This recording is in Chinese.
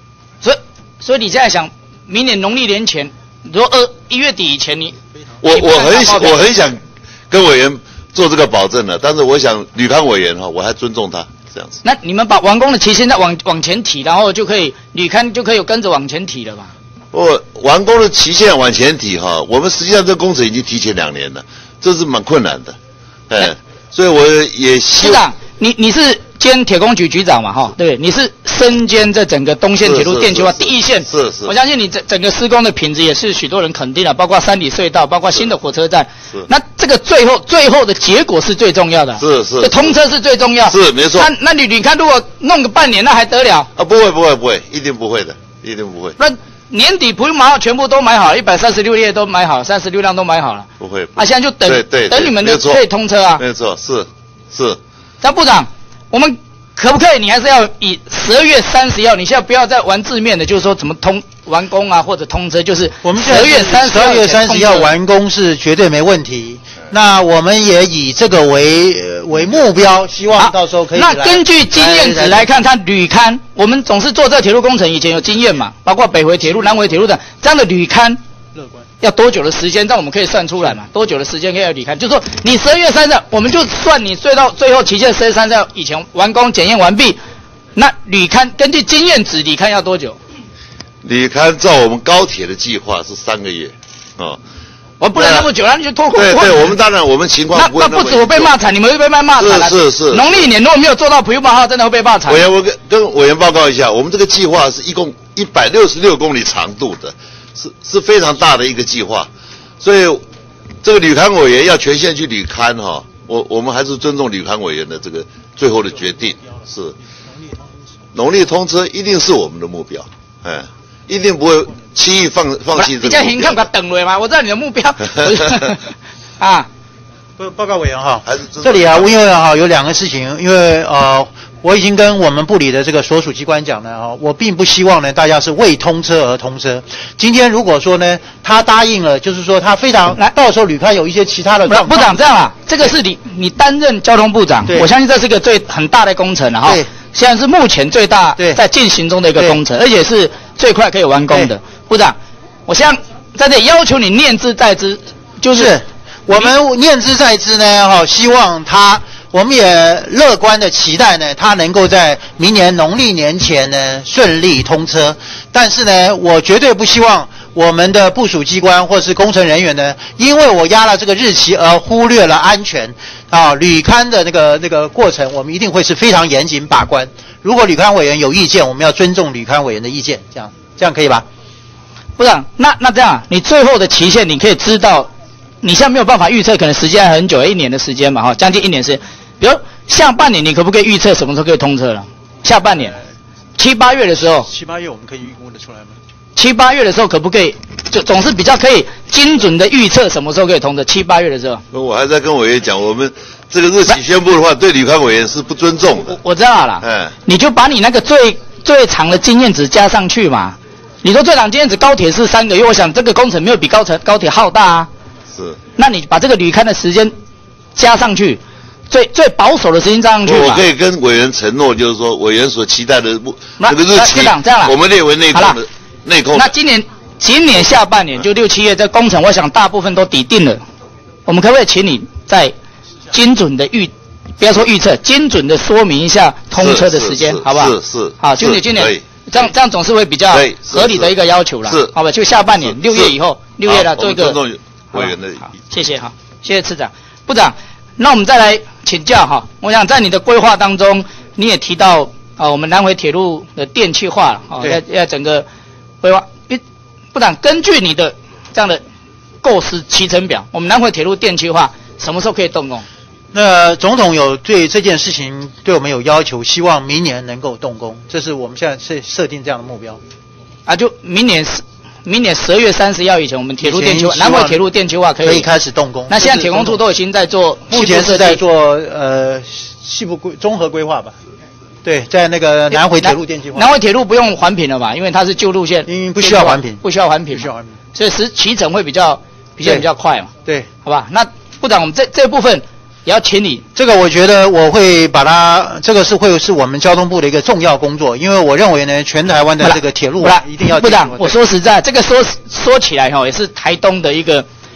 所以所以你现在想，明年农历年前，如果二一月底以前，你我我很我很想跟委员做这个保证的，但是我想旅刊委员哈，我还尊重他。这样子，那你们把完工的期限再往往前提，然后就可以旅刊就可以跟着往前提了吧？不，完工的期限往前提哈，我们实际上这工程已经提前两年了，这是蛮困难的，哎，所以我也希望你你是。兼铁工局局长嘛，哈，对，你是身兼这整个东线铁路电气化第一线，是是，我相信你整整个施工的品质也是许多人肯定的，包括山里隧道，包括新的火车站，是。那这个最后最后的结果是最重要的，是是，这通车是最重要，是没错。那那你你看，如果弄个半年，那还得了？啊，不会不会不会，一定不会的，一定不会。那年底不用马全部都买好，一百三十六列都买好，三十六辆都买好了，不会。啊，现在就等对对，等你们的可以通车啊，没错，是是。张部长，我们。可不可以？你还是要以十二月三十号，你现在不要再玩字面的，就是说怎么通完工啊，或者通车，就是我们十二月三十二月三十号完工是绝对没问题。那我们也以这个为为目标，希望到时候可以。那根据经验值来看，它旅勘，我们总是做这铁路工程以前有经验嘛，包括北回铁路、南回铁路的这样的旅勘。要多久的时间？让我们可以算出来嘛？多久的时间可以离开？就说你十二月三日，我们就算你最到最后期限十二月三日以前完工检验完毕，那旅刊根据经验值，旅勘要多久？旅刊照我们高铁的计划是三个月，啊，我不能那么久，那你就拖对对，我们当然我们情况那那不止我被骂惨，你们会被骂骂惨是是是。农历年如果没有做到普悠八号，真的会被骂惨。委员，我跟跟委员报告一下，我们这个计划是一共一百六十六公里长度的。是是非常大的一个计划，所以这个旅刊委员要全线去旅刊哈，我我们还是尊重旅刊委员的这个最后的决定，是。农历通车一定是我们的目标，哎，一定不会轻易放放弃这比较很看个目标把等了吗，我知道你的目标。啊，报报告委员哈。还是这里啊，温委员哈有两个事情，因为呃，我已经跟我们部里的这个所属机关讲了啊，我并不希望呢大家是为通车而通车。今天如果说呢，他答应了，就是说他非常来到时候旅拍有一些其他的部状况，部长这样啊，这个是你你担任交通部长，我相信这是一个最很大的工程了哈对。现在是目前最大在进行中的一个工程，而且是最快可以完工的。部长，我想在这里要求你念之在之，就是是。我们念之在之呢，哈，希望他，我们也乐观的期待呢，他能够在明年农历年前呢顺利通车。但是呢，我绝对不希望我们的部署机关或是工程人员呢，因为我压了这个日期而忽略了安全啊，旅勘的那个那个过程，我们一定会是非常严谨把关。如果旅勘委员有意见，我们要尊重旅勘委员的意见，这样这样可以吧？部长，那那这样，你最后的期限你可以知道，你现在没有办法预测，可能时间很久，一年的时间嘛哈，将近一年时间。比如下半年，你可不可以预测什么时候可以通车了？下半年，七八月的时候，七八月我们可以预估得出来吗？七八月的时候可不可以？就总是比较可以精准的预测什么时候可以通车。七八月的时候，我还在跟委员讲，我们这个日期宣布的话，对旅康委员是不尊重的我。我知道了，嗯，你就把你那个最最长的经验值加上去嘛。你说最长经验值高铁是三个月，我想这个工程没有比高铁高铁浩大啊。是。那你把这个旅刊的时间加上去，最最保守的时间加上去嘛我可。以跟委员承诺，就是说委员所期待的目那这个日期那科长这样啦，我们列为内控的内控。那今年今年下半年就六七月，这工程我想大部分都抵定了。我们可不可以请你再精准的预，不要说预测，精准的说明一下通车的时间是，是好不好？是是好，是今年今年这样这样总是会比较合理的一个要求了。是好吧？就下半年六月以后，六月了做一个委员的，谢谢哈，谢谢次长、部长。那我们再来请教哈，我想在你的规划当中，你也提到啊，我们南回铁路的电气化了，啊，要要整个规划。一部长，根据你的这样的构思期程表，我们南回铁路电气化什么时候可以动工？那总统有对这件事情对我们有要求，希望明年能够动工，这是我们现在设设定这样的目标。啊，就明年十明年十二月三十号以前，我们铁路电气化，南回铁路电气化可以可以开始动工。那现在铁工处都已经在做，目前是在。做呃西部规综合规划吧？对，在那个南回铁路电气化。南回铁路不用环评了吧？因为它是旧路线，因为不需要环评不需要环评，不需要环评，所以时骑程会比较比较比较快嘛，对，好吧？那部长，我们这这部分也要请你这个我觉得我会把它，这个是会是我们交通部的一个重要工作，因为我认为呢，全台湾的这个铁路一定要部长我说实在，这个说说起来哈，也是台东的一个，